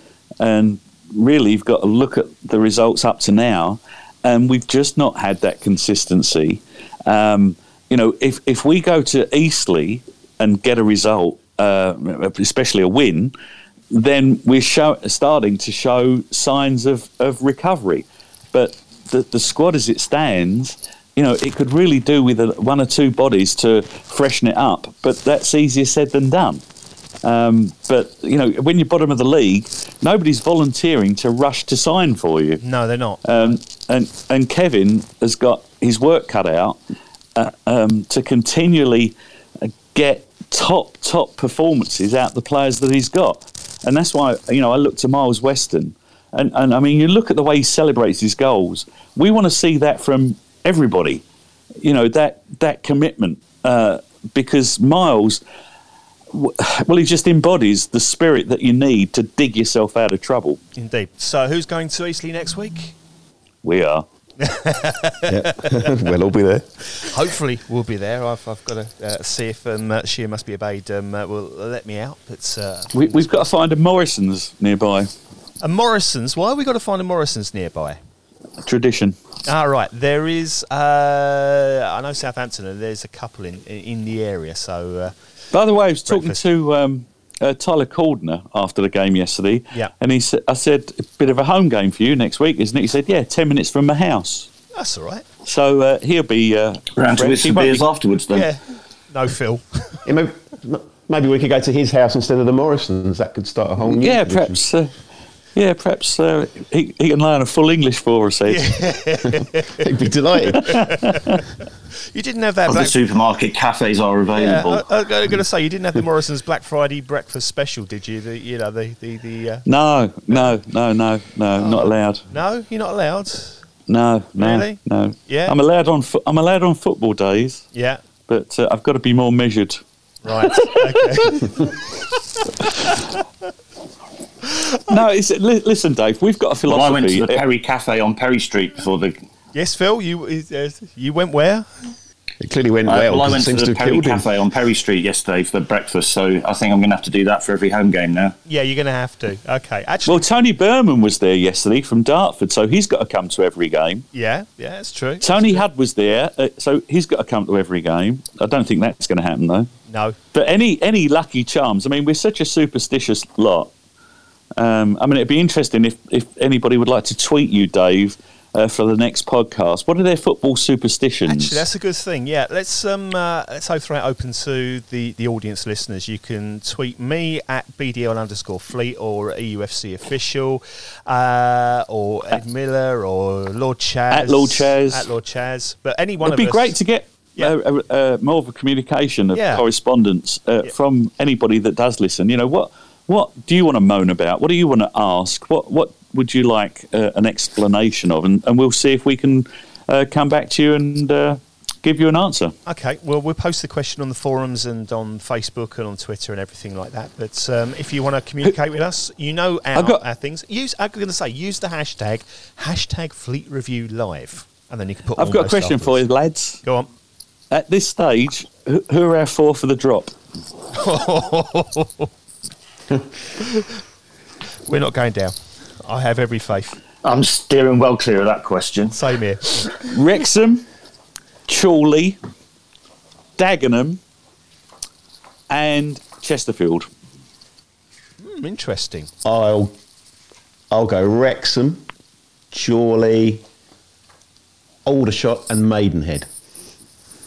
And really, you've got to look at the results up to now, and we've just not had that consistency. Um, you know, if, if we go to Eastleigh and get a result, uh, especially a win, then we're show, starting to show signs of, of recovery. But the, the squad as it stands, you know, it could really do with a, one or two bodies to freshen it up, but that's easier said than done. Um, but you know, when you're bottom of the league, nobody's volunteering to rush to sign for you. No, they're not. Um, and and Kevin has got his work cut out uh, um, to continually get top top performances out the players that he's got, and that's why you know I look to Miles Weston, and and I mean you look at the way he celebrates his goals. We want to see that from everybody, you know that that commitment uh, because Miles. Well, he just embodies the spirit that you need to dig yourself out of trouble. Indeed. So who's going to Eastleigh next week? We are. Yeah. we'll all be there. Hopefully, we'll be there. I've, I've got to uh, see if um, uh, Sheer Must Be Obeyed um, uh, will let me out. But uh, We, we've got to find a Morrison's nearby. a Morrison's. Why have we got to find a Morrison's nearby? Tradition. Ah, right. There is. Uh, I know Southampton, and there's a couple in in the area. So uh, By the way, I was talking to um, uh, Tyler Cordner after the game yesterday. Yeah. And he said, I said, a bit of a home game for you next week, isn't it? He said, yeah, 10 minutes from my house. that's all right. So uh, he'll be. Uh, Round to fresh. with some beers be- afterwards then. Yeah. No, Phil. Yeah, maybe, maybe we could go to his house instead of the Morrisons. That could start a whole new Yeah, tradition. perhaps. Uh, yeah, perhaps uh, he, he can learn a full English for us. Ed. He'd be delighted. You didn't have that. Other Black- supermarket cafes are yeah, available. I, I'm going to say you didn't have the Morrison's Black Friday breakfast special, did you? The you know the the, the uh, No, no, no, no, no, not allowed. no, you're not allowed. No, no, Really? no. Yeah? I'm allowed on. Fo- I'm allowed on football days, Yeah. but uh, I've got to be more measured. Right. Okay. No, it's, li- listen, Dave. We've got a Well, I went to the Perry Cafe on Perry Street before the. yes, Phil. You uh, you went where? It clearly went Uh, well. well, I 'cause went to the to Perry killed him. Cafe on Perry Street yesterday for breakfast, so I think I'm going to have to do that for every home game now. Yeah, you're going to have to. Okay. Actually, well, Tony Berman was there yesterday from Dartford, so he's got to come to every game. yeah, yeah, that's true. Tony Hudd was there, uh, so he's got to come to every game. I don't think that's going to happen though. No. But any any lucky charms? I mean, we're such a superstitious lot. Um, I mean, it'd be interesting if if anybody would like to tweet you, Dave, uh, for the next podcast. What are their football superstitions? Actually, that's a good thing. Yeah, let's um, uh, let's throw it open to the, the audience listeners. You can tweet me at BDL underscore Fleet or EUFC official, uh, or Ed Miller or Lord Chaz At Lord Chaz. at Lord Chaz. But any one It'd be us- great to get Yeah. more of a communication of Yeah. correspondence uh, Yeah. from anybody that does listen. You know, what what do you want to moan about? What do you want to ask? What what would you like uh, an explanation of? And, and we'll see if we can uh, come back to you and uh, give you an answer. Okay, well, we'll post the question on the forums and on Facebook and on Twitter and everything like that. But um, if you want to communicate with us, you know our, got- our things. Use I'm going to say use the hashtag hashtag Fleet Review Live, and then you can put. I've got a question for you, lads. Go on. At this stage, who, who are our four for the drop? We're not going down. I have every faith. I'm steering well clear of that question. Same here. Wrexham, Chorley, Dagenham, and Chesterfield. Hmm, interesting. I'll I'll go Wrexham, Chorley, Aldershot, and Maidenhead.